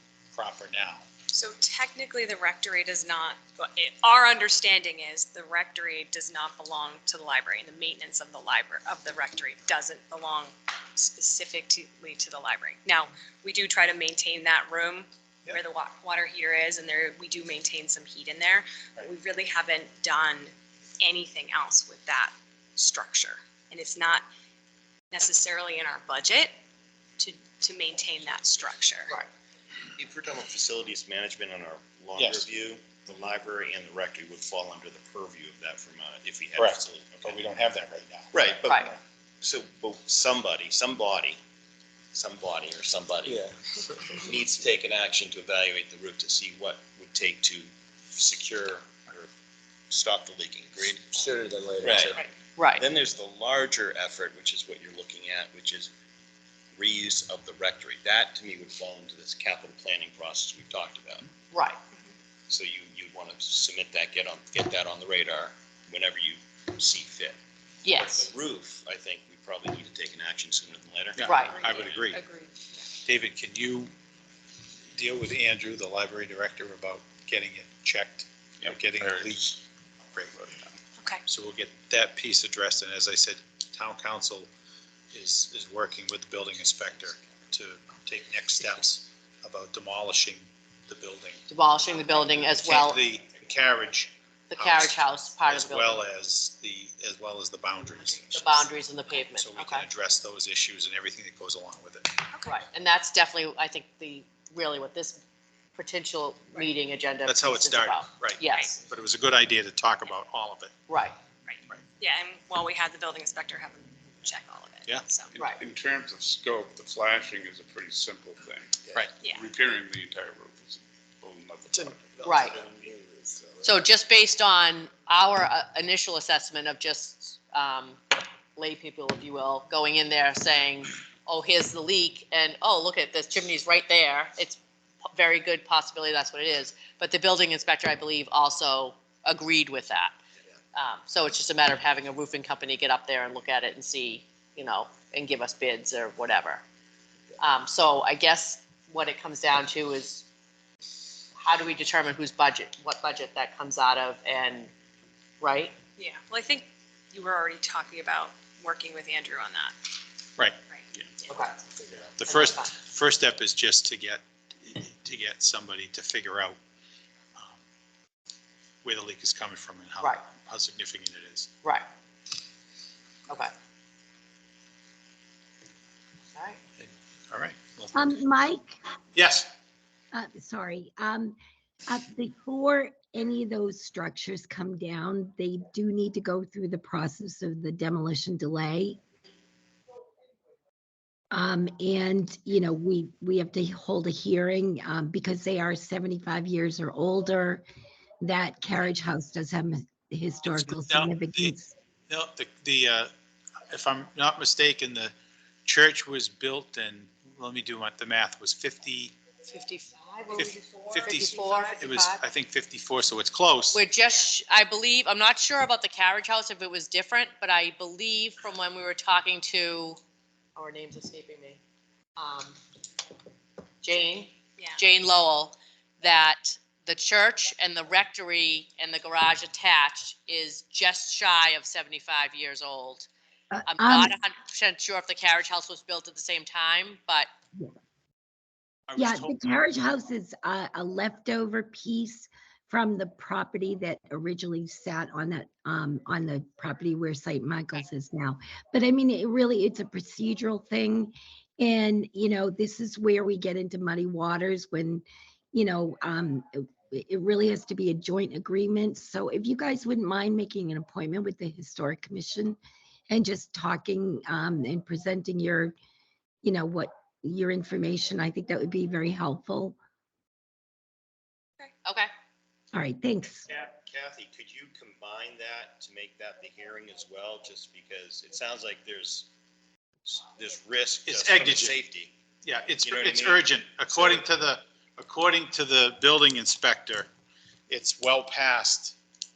proper now? So technically, the rectory does not, well, it- our understanding is the rectory does not belong to the library. and The maintenance of the library, of the rectory doesn't belong specifically to the library. Now, we do try to maintain that room where the wa- water heater is and there, we do maintain some heat in there. But we really haven't done anything else with that structure. And it's not necessarily in our budget to, to maintain that structure. Right. If we're talking about facilities management on our longer Yes. view, the library and the rectory would fall under the purview of that from, uh, if we had. Correct. facility- But okay. we don't have that right now. Right, Right. but, so, but somebody, somebody, somebody or somebody needs to take an action to evaluate the roof to see what would take to secure or stop the leaking, agreed? Sooner than later. Right. sure. Right, Then there's the larger effort, which is what you're looking at, which is reuse of the rectory. That, to me, would fall into this capital planning process we've talked about. right. So you, you'd want to submit that, get on, get that on the radar whenever you see fit. Yes, The roof, I think we probably need to take an action sooner than later. Yeah. right. I would agree. Agreed. David, can you deal with Andrew, the library director, about getting it checked? or Getting a leak? Great, well done. Okay. So we'll get that piece addressed, and as I said, town council is, is working with the building inspector to take next steps about demolishing the building. Demolishing the building as well, The carriage, the carriage house part of as the building, well as the, as well as the boundaries. the boundaries and the pavement, So we okay? can address those issues and everything that goes along with it. Right, and that's definitely, I think, the, really what this potential meeting agenda That's how it piece is started, about. right? Yes, But it was a good idea to talk about all of it. right, Yeah, and while we had the building inspector have them check all of it. Yeah. So, right, In terms of scope, the flashing is a pretty simple thing. yeah, Repairing the entire roof is a whole nother It's in- project. Right. So- So just based on our uh, initial assessment of just um, lay people, if you will, going in there saying, oh, here's the leak, and oh, look at this chimney's right there. It's a very good possibility that's what it is. But the building inspector, I believe, also agreed with that. Um, So it's just a matter of having a roofing company get up there and look at it and see, you know, and give us bids or whatever. Um, So I guess what it comes down to is how do we determine whose budget, what budget that comes out of and, right? yeah. Well, I think you were already talking about working with Andrew on that. Right. Right. Yeah. Okay. The first, first step is just to get, to get somebody to figure out um, where the leak is coming from and how, Right. how significant it is. Right. Okay. All right. All right. well- Um, Mike, Yes, uh, sorry, um, uh, before any of those structures come down, they do need to go through the process of the demolition delay. Um, and, you know, we, we have to hold a hearing, um, because they are seventy-five years or older. That carriage house does have his- historical down, the- significance. no, the, the, uh, if I'm not mistaken, the church was built in, let me do my, the math, was 50, Fifty-five, we Fif- before? 50 Fifty-four, it was, I fifty-five? think 54, so it's close. We're just, sh- I believe, I'm not sure about the carriage house, if it was different, but I believe from when we were talking to, our name's escaping me, um, Jane, Yeah. Jane Lowell, that the church and the rectory and the garage attached is just shy of 75 years old. Uh, I'm um, not 100% sure if the carriage house was built at the same time, but I was Yeah, the told- carriage house is a, a leftover piece from the property that originally sat on that, um, on the property where St. Michael's is now. But I mean, it really, it's a procedural thing. And, you know, this is where we get into muddy waters when, you know, um, it- it really has to be a joint agreement. So if you guys wouldn't mind making an appointment with the Historic Commission and just talking, um, and presenting your, you know, what your information. I think that would be very helpful. okay. All right, thanks. Kathy, could you combine that to make that the hearing as well, just because it sounds like there's, there's risk. It's just from exigent. Safety. Yeah, it's, You know what I it's mean? urgent. According to the, according to the building inspector, it's well past,